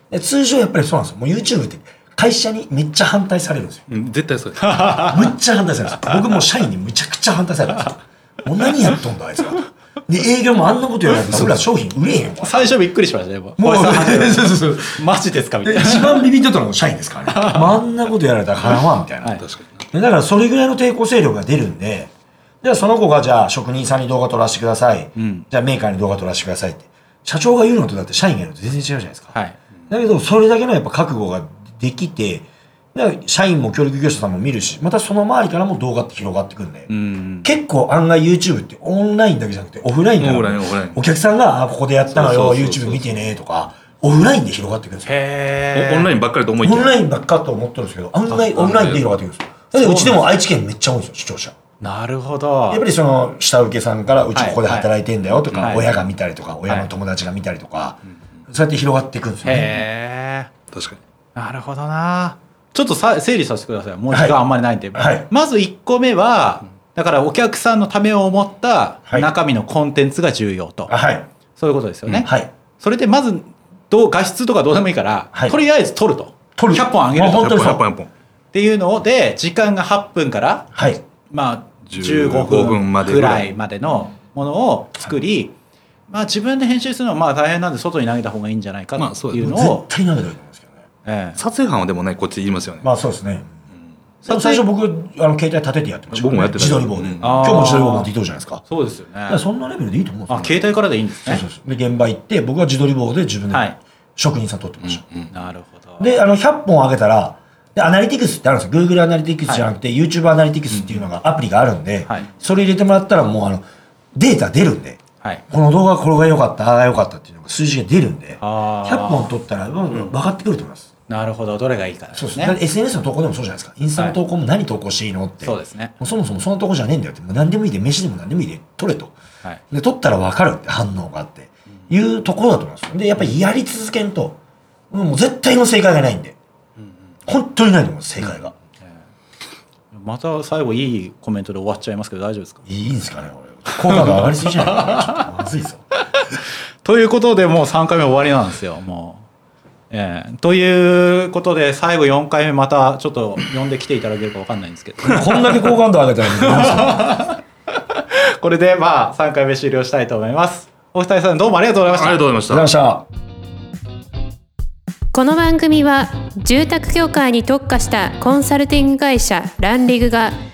で通常やっぱりそうなんですよ。もう YouTube って会社にめっちゃ反対されるんですよ。うん絶対そうです むっちゃ反対されるんですよ。僕もう社員にむちゃくちゃ反対されるんですよ。もう何やっとんだあいつらと。で、営業もあんなことやられたら俺ら商品売れへんわ。最初びっくりしましたね。もうもう、小林さん初めて そうそうそう。マジですかみたいでな。一番ビビってたのが社員ですからね。まああんなことやられたらかなわんみたいな。はい確かにでだからそれぐらいの抵抗勢力が出るんで、じゃあその子がじゃあ職人さんに動画撮らせてください。じゃあメーカーに動画撮らせてくださいって。社長が言うのとだって社員が言うのと全然違うじゃないですか。はい。だけど、それだけのやっぱ覚悟ができて、だから社員も協力業者さんも見るし、またその周りからも動画って広がってくんで、うん。結構案外 YouTube ってオンラインだけじゃなくてオフラインからもオフラインオフラインお客さんが、あ、ここでやったのそうよ、そうそうそう YouTube 見てね、とか、オフラインで広がってくるんですよ。へーおオンラインばっかりと思いきオンラやインばっかと思ってるんですけど、案外あオンラインで広がってくるんですよ。だってうちでも愛知県めっちゃ多いんですよ、視聴者。なるほど。やっぱりその下請けさんからうちはいここで働いてんだよとか、はい親が見たりとか、親の友達が見たりとか、そうやって広がっていくんですよね。へえ。確かになるほどな。ちょっとさ整理させてください。もう時間はいあんまりないんで。はいまず1個目は、だからお客さんのためを思ったはい中身のコンテンツが重要と。あはい。そういうことですよね。はい。それでまず、どう画質とかどうでもいいから、はいとりあえず撮ると。撮る100本あげるもうと。本当にそう100本100本っていうので、時間が8分から、はい。まあ、15 15分分までくぐらいらいまでのものを作り、まあ自分で編集するのはまあ大変なんで外に投げた方がいいんじゃないかまあってそういうですのねを絶、対投げたいと思いますけどね。ええ撮影班はでもねこっち言いますよね、まあそうですね。撮最影初僕、あの、携帯立ててやってました、僕もやってた自撮り棒で。うん今日も自撮り棒持って移動じゃないですか。そうですよねだからそんなレベルでいいと思うんですよあ携帯からでいいんですそうねそうそう。で、現場行って、僕は自撮り棒で自分ではい職人さん撮ってました。なるほどで、あの、100本上げたら、で、アナリティクスってあるんですよ。Google アナリティクスじゃなくて、YouTube アナリティクスっていうのが、アプリがあるんで、はいそれ入れてもらったら、もう、あの、データ出るんで、はいこの動画これが良かった、ああが良かったっていうのが数字が出るんで、あー100本撮ったら、うん、分かってくると思います。なるほどどれがいいかでそうですすね。だっねて SNS の投稿でもそうじゃないですか。インスタの投稿も何投稿していいのって。そうですねもうそもそもそのとこじゃねえんだよって、もう何でもいいで、飯でも何でもいいで、取れと。はいで、取ったら分かるって反応があって、いうところだと思いますよ。で、やっぱりやり続けんと、もう絶対の正解がないんで。本当にないと思います、正解が。また最後いいコメントで終わっちゃいますけど大丈夫ですかいいんですかね、これ。効果が上がりすぎじゃない かな。ちょっとまずいぞ。ということでもう3回目終わりなんですよもうええということで最後4回目またちょっと呼んできていただけるかわかんないんですけどこんだけ好感度上げたらどうです か、これでまあ3回目終了したいと思いますお二人さんどうもありがとうございましありたがとうございましありがとうございたました。この番組は住宅業界に特化したコンサルティング会社ランリグが